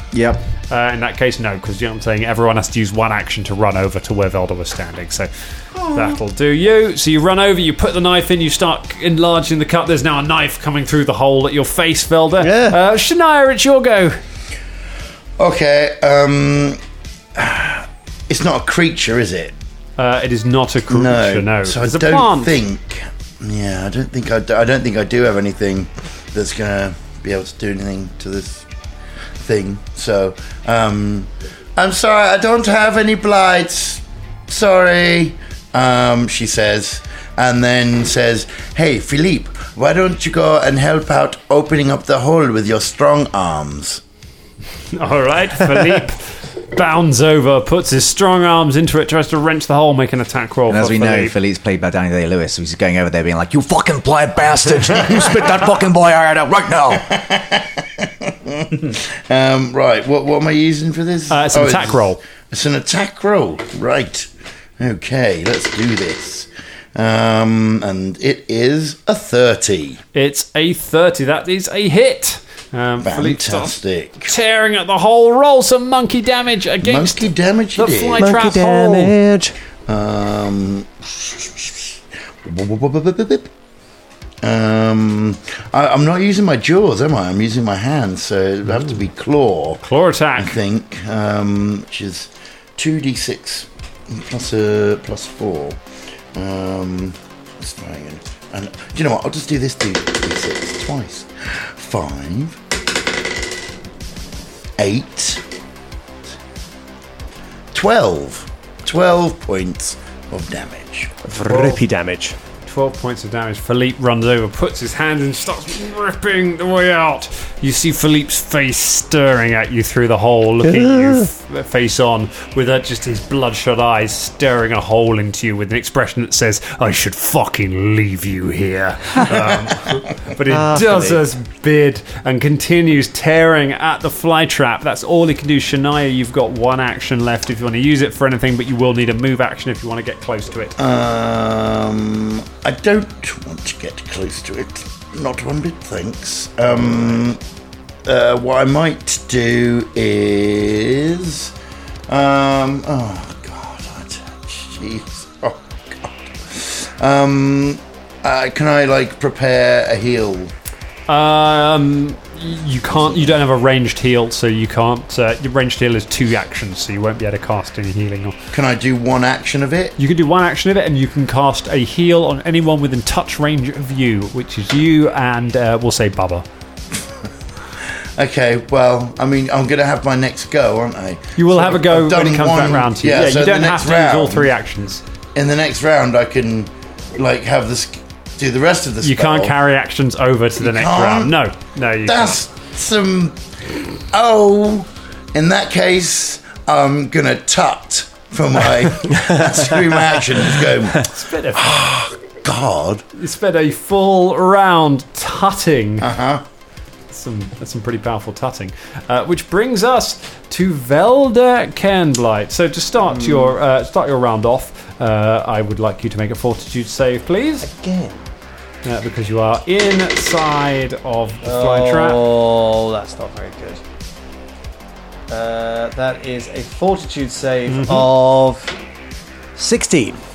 Yep. Uh, in that case, no, because you know what I'm saying. Everyone has to use one action to run over to where Velda was standing. So that'll do you. So you run over, you put the knife in, you start enlarging the cut. There's now a knife coming through the hole at your face, Velda. Yeah. Uh, Shania, it's your go. Okay. Um, it's not a creature, is it? Uh, it is not a creature. No, So it's I a don't plant. think. Yeah, I don't think I. Do, I don't think I do have anything that's gonna be able to do anything to this thing. So, um, I'm sorry, I don't have any blights. Sorry, um, she says, and then says, "Hey, Philippe, why don't you go and help out opening up the hole with your strong arms?" All right, Philippe bounds over, puts his strong arms into it, tries to wrench the hole, make an attack roll. And as for we know, Philippe. Philippe's played by Danny Day Lewis, so he's going over there being like, "You You fucking blind bastard. you spit that fucking boy out right now. Um, right, what what am I using for this? Oh, Uh, it's an attack roll. It's an attack roll, right? Okay, let's do this. Um, and it is a thirty. It's a 30. That is a hit. Um, Philippe starts Fantastic. tearing at the hole. Roll some monkey damage against Monkey damage the it fly is. trap hole. Damage. Um, um, I, I'm not using my jaws, am I? I'm using my hands, so it'd have to be claw. Claw I attack. think, um, which is two d six plus a plus four. Um, let's try again. And do you know what? I'll just do this two d six twice. Five, eight, twelve. Twelve points of damage. Rippy damage. 12 points of damage. Philippe runs over, puts his hand and starts ripping the way out. You see Philippe's face staring at you through the hole, looking at you f- face on, with uh, just his bloodshot eyes staring a hole into you with an expression that says, I should fucking leave you here. Um, but he Ah. Ah, does as bid and continues tearing at the fly trap. That's all he can do. Shania, you've got one action left if you want to use it for anything, but you will need a move action if you want to get close to it. Um, I don't want to get close to it. Not one bit, thanks. Um, uh, what I might do is, um, oh god, I don't, jeez, oh god. Um, uh, can I like prepare a heal? Um, you can't. You don't have a ranged heal, so you can't. Uh, your ranged heal is two actions, so you won't be able to cast any healing. Or, Can I do one action of it? you can do one action of it, and you can cast a heal on anyone within touch range of you, which is you and uh, we'll say Bubba. Okay, well, I mean, I'm gonna have my next go, aren't I? You will So have a go I've when done it comes back one- round to you. Yeah, so you the don't have next to use all round- three actions. in the next round I can like have this do the rest of the You spell. can't carry actions over to the next can't? round. No, no, you that's some oh in that case I'm gonna tut for my scream action go can't. It's been God a, it's been a full round tutting. uh-huh some that's some pretty powerful tutting, uh, which brings us to Velda Candlelight. So to start Hmm. your uh, start your round off, uh, I would like you to make a Fortitude save, please. Again, uh, because you are inside of the fly trap. Oh, that's not very good. Uh, that is a fortitude save Mm-hmm. of 16.